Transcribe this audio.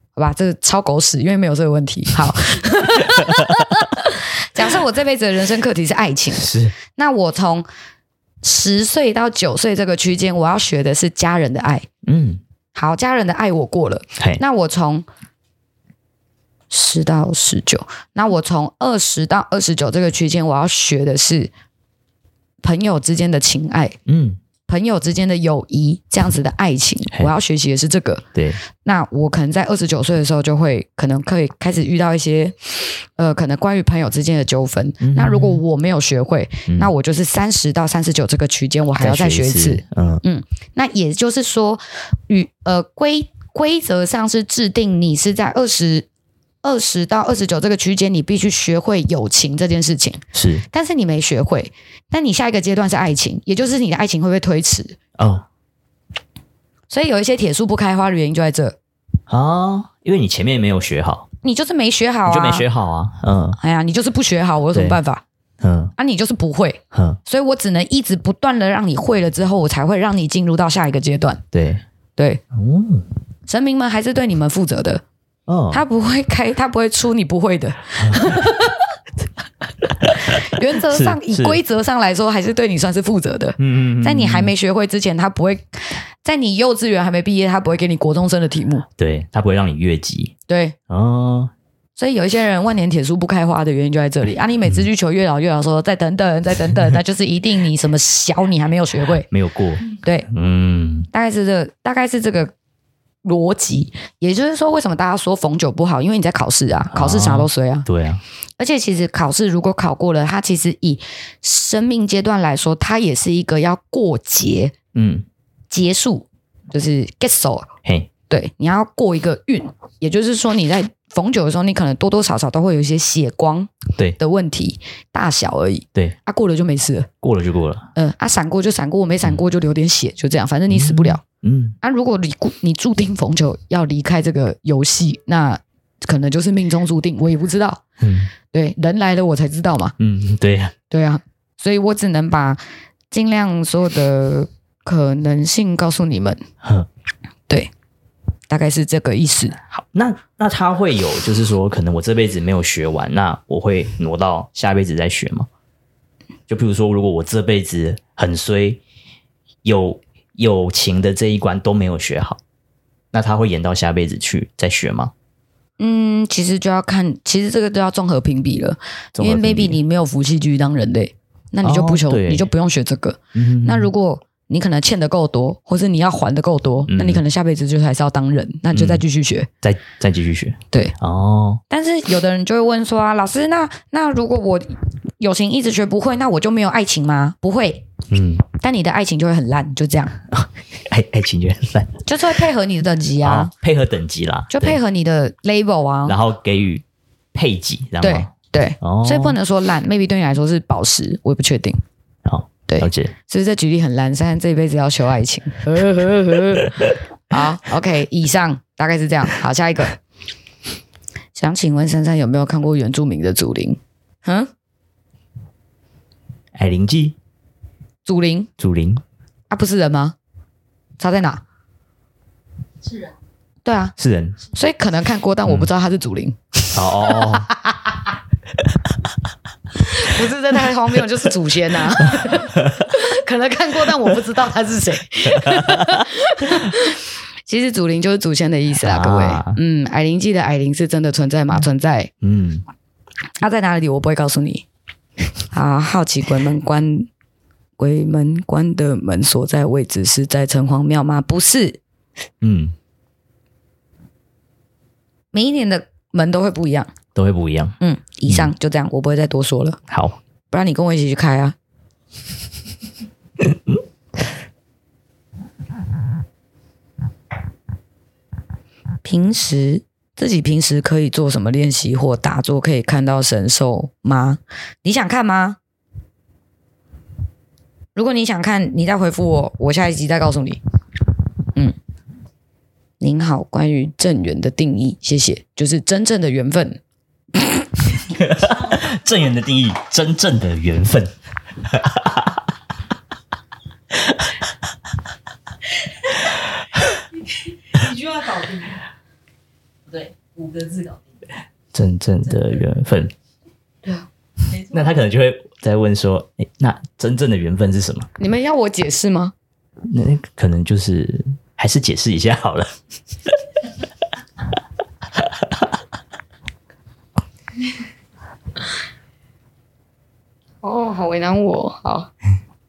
好吧，这个超狗屎，因为没有这个问题。好， 假设我这辈子的人生课题是爱情，是那我从十岁到九岁这个区间，我要学的是家人的爱。嗯，好，家人的爱我过了，嘿，那我从十到十九，那我从二十到二十九这个区间，我要学的是朋友之间的情爱。嗯，朋友之间的友谊，这样子的爱情，嘿我要学习的是这个。对，那我可能在二十九岁的时候，就会可能可以开始遇到一些，呃，可能关于朋友之间的纠纷。嗯那如果我没有学会，嗯那我就是三十到三十九这个区间，我还要再学一次。，嗯那也就是说，与呃规规则上是制定你是在二十二十到二十九这个区间，你必须学会友情这件事情，是但是你没学会，但你下一个阶段是爱情，也就是你的爱情会不会推迟？哦所以有一些铁树不开花的原因就在这，啊，因为你前面没有学好，你就是没学好、啊，你就没学好啊，嗯哎呀，你就是不学好，我有什么对办法嗯啊？你就是不会，哼，所以我只能一直不断的让你会了之后，我才会让你进入到下一个阶段。对，对，哦嗯神明们还是对你们负责的，哦，他不会开， 他不会出你不会 的。原则上，是以是规则上来说，还是对你算是负责的。嗯嗯，在你还没没学会之前，他不会；在你幼稚园还没毕业，他不会给你国中生的题目。对他不会让你越级对，哦，所以有一些人万年铁树不开花的原因就在这里啊！你每次去求月老，月老说再等等，再等等，那就是一定你什么小你还没有学会，没有过，对，嗯大概是这大概是这个逻辑。也就是说，为什么大家说逢九不好？因为你在考试啊，考试啥都衰啊。对啊，而且其实考试如果考过了，它其实以生命阶段来说，它也是一个要过节嗯结束，就是 get so。嘿，对，你要过一个运，也就是说你在逢九的时候，你可能多多少少都会有一些血光对的问题，大小而已。对，啊，过了就没事了。过了就过了，嗯、啊，闪过就闪过，我没闪过就流点血，就这样，反正你死不了。嗯啊，如果你固你注定逢九要离开这个游戏，那可能就是命中注定，我也不知道。嗯对，人来了我才知道嘛。嗯，对呀、对啊，所以我只能把尽量所有的可能性告诉你们，哼，大概是这个意思。好，那那他会有，就是说，可能我这辈子没有学完，那我会挪到下辈子再学吗？就比如说，如果我这辈子很衰，有友情的这一关都没有学好，那他会延到下辈子去再学吗？嗯，其实就要看，其实这个都要综合评比了，综合因为评比 maybe 你没有福气继续当人类，那你就不哦求，对你就不用学这个。嗯那如果你可能欠的够多，或是你要还的够多，那你嗯可能下辈子就还是要当人，那你就再继续学。再再继续学对，哦，但是有的人就会问说啊，老师，那那如果我友情一直学不会，那我就没有爱情吗？不会，嗯，哎但你的爱情就会很烂，就这样，爱爱情就很烂，就是会配合你的等级啊好，配合等级啦，就配合，合你的 label 啊，然后给予配给，然对后对，哦，所以不能说烂，maybe 对你来说是宝石，我也不确定。好对了解，是不是这举例很烂？珊珊这一辈子要求爱情。 呵呵呵好，OK，以上大概是这样。好，下一个，想请问珊珊有没有看过原住民的祖灵？嗯，矮灵记祖灵哎祖灵啊，不是人吗？差在哪？是人，对啊，是人，所以可能看过，但我不知道他是祖灵，哦哦 哦，不是这太荒谬，就是祖先 呐、可能看过，但我不知道他是 谁。其实祖灵就是祖先的意思啊，各位。啊嗯，矮灵记的矮灵是真的存在吗？存在。嗯，他啊在哪里？我不会告诉你。啊，好奇鬼门关，鬼门关的门所在位置是在城隍庙吗？不是，嗯，每一年的门都会不一样。都会不一样。嗯，以上就这样，我不会再多说了。好，不然你跟我一起去开啊。 平时自己平时可以做什么练习或打坐可以看到神兽吗？你想看吗？如果你想看，你再回复我，我下一集再告诉你。嗯，您好，关于正缘的定义，谢谢，就是真正的缘分。正缘的定义，真正的缘分。一句话搞定，不对，五个字搞定。真正的缘分，对啊，没错那他可能就会在问说：“诶那真正的缘分是什么你们要我解释吗？？”那那可能就是还是解释一下 好了。哦，好为难我。好，